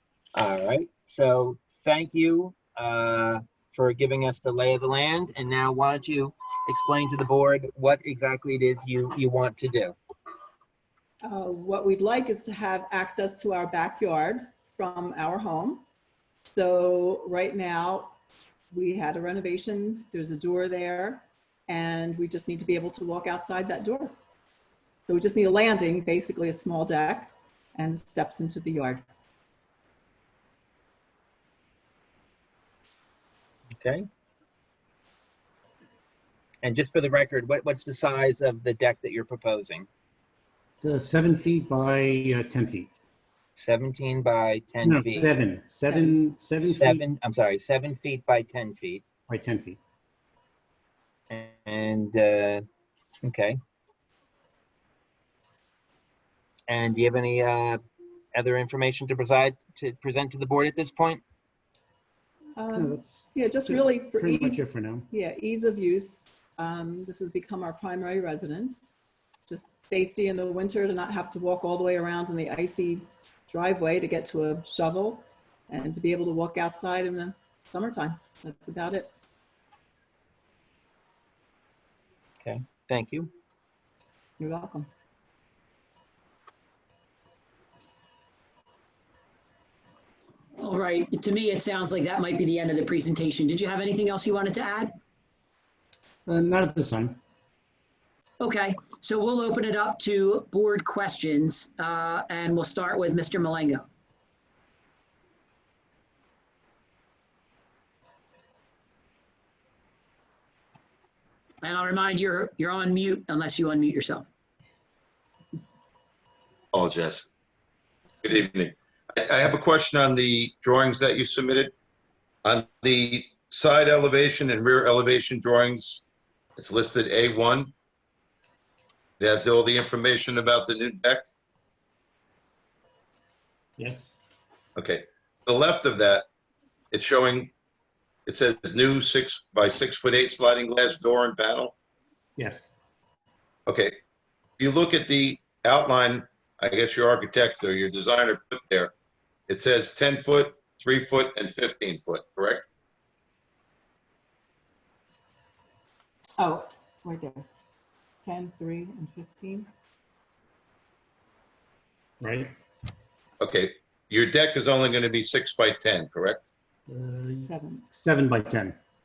All right. So thank you, uh, for giving us the lay of the land. And now why don't you explain to the board what exactly it is you, you want to do? Uh, What we'd like is to have access to our backyard from our home. So right now, we had a renovation, there's a door there, and we just need to be able to walk outside that door. So we just need a landing, basically a small deck, and steps into the yard. Okay. And just for the record, what, what's the size of the deck that you're proposing? It's uh, seven feet by uh, 10 feet. 17 by 10 No, feet? seven, seven, seven feet Seven, I'm sorry, seven feet by 10 feet. by 10 feet. And, uh, okay. And do you have any, uh, other information to preside, to present to the board at this point? No, Um, Oh, that's Yeah, just really for pretty much it ease, for now. yeah, ease of use. Um, This has become our primary residence. Just safety in the winter to not have to walk all the way around in the icy driveway to get to a shovel and to be able to walk outside in the summertime. That's about it. Thank you. You're welcome. All right, to me, it sounds like that might be the end of the presentation. Did you have anything else you wanted to add? Uh, Not at this time. Okay, so we'll open it up to board questions, uh, and we'll start with Mr. Malengo. And I'll remind you, you're on mute unless you unmute yourself. Oh, Jess. Good evening. I I have a question on the drawings that you submitted. On the side elevation and rear elevation drawings, it's listed A1. It has all the information about the new deck. Yes. Okay. The left of that, it's showing, it says new six by six foot eight sliding glass door and panel. Yes. Okay, you look at the outline, I guess your architect or your designer put there, it says 10 foot, 3 foot, and 15 foot, correct? Oh, right there. 10, 3, and 15. Right. Okay, your deck is only going to be 6 by 10, correct? Uh, 7. Seven by 10.